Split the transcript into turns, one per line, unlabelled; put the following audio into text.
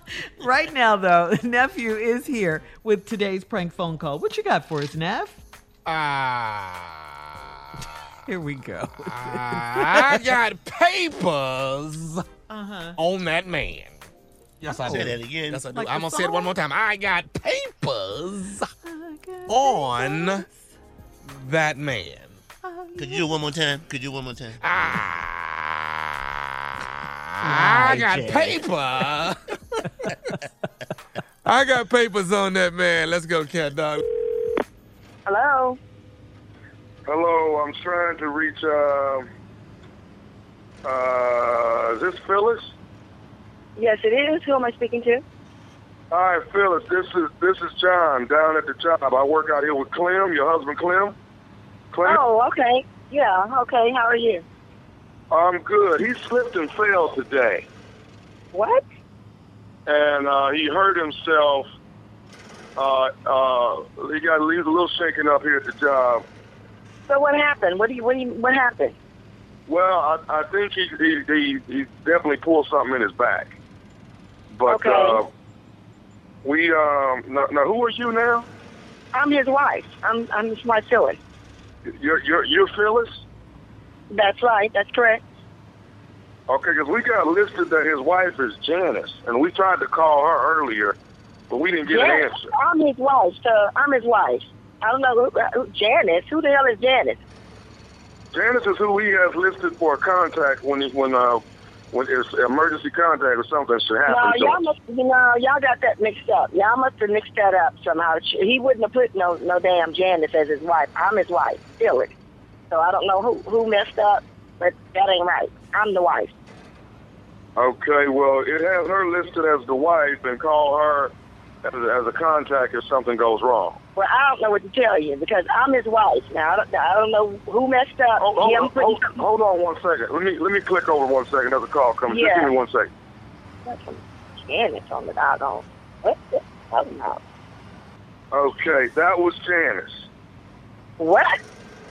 right now, though, Nephew is here with today's prank phone call. What you got for us, Neff?
Ah,
Here we go.
I got papers on that man. Yes, I
Say
do.
that again.
Yes, I do.
Like
I'm
the
gonna say it one more time. I got papers
Uh-huh.
on that man.
Could you do it one more time? Could you do it one more time?
Ah, I
Right,
got
Jay.
paper. I got papers on that man. Let's go, cat dog.
Hello.
Hello, I'm trying to reach. Uh, uh, is this Phyllis?
Yes, it is. Who am I speaking to?
Hi, Phyllis. This is this is John down at the job. I work out here with Clem, your husband Clem. Clem,
Oh, okay. Yeah, okay. How are you?
I'm good. He slipped and fell today,
What?
and uh, he hurt himself. Uh, uh, he got he was a little shaken up here at the job.
So what happened? What do you? What do you? What happened?
Well, I, I think he, he he he definitely pulled something in his back. But
Okay.
uh, we um now, now who are you now?
I'm his wife. I'm I'm his wife, Phyllis.
You're you're, you're Phyllis.
That's right. That's correct.
Okay, because we got listed that his wife is Janice, and we tried to call her earlier, but we didn't get an
yes,
answer.
I'm his wife. So I'm his wife. I don't know who, uh, who Janice. Who the hell is Janice?
Janice is who he has listed for contact when he, when uh when it's emergency contact or something should
No,
happen. to
y'all
him.
must, you know, y'all got that mixed up. Y'all must have mixed that up somehow. She- He wouldn't have put no no damn Janice as his wife. I'm his wife, Phyllis. So I don't know who who messed up, but that ain't right. I'm the wife.
Okay, well, it has her listed as the wife, and call her as a, as a contact if something goes wrong.
Well, I don't know what to tell you because I'm his wife now. I don't, I don't know who messed up.
Hold, hold,
him
hold,
putting-
hold, hold on one second. Let me let me click over one second. There's a call coming. Just
Yeah.
give me one second. oh.
Janice on the doggone. What the hell? No.
Okay, that was Janice.
What?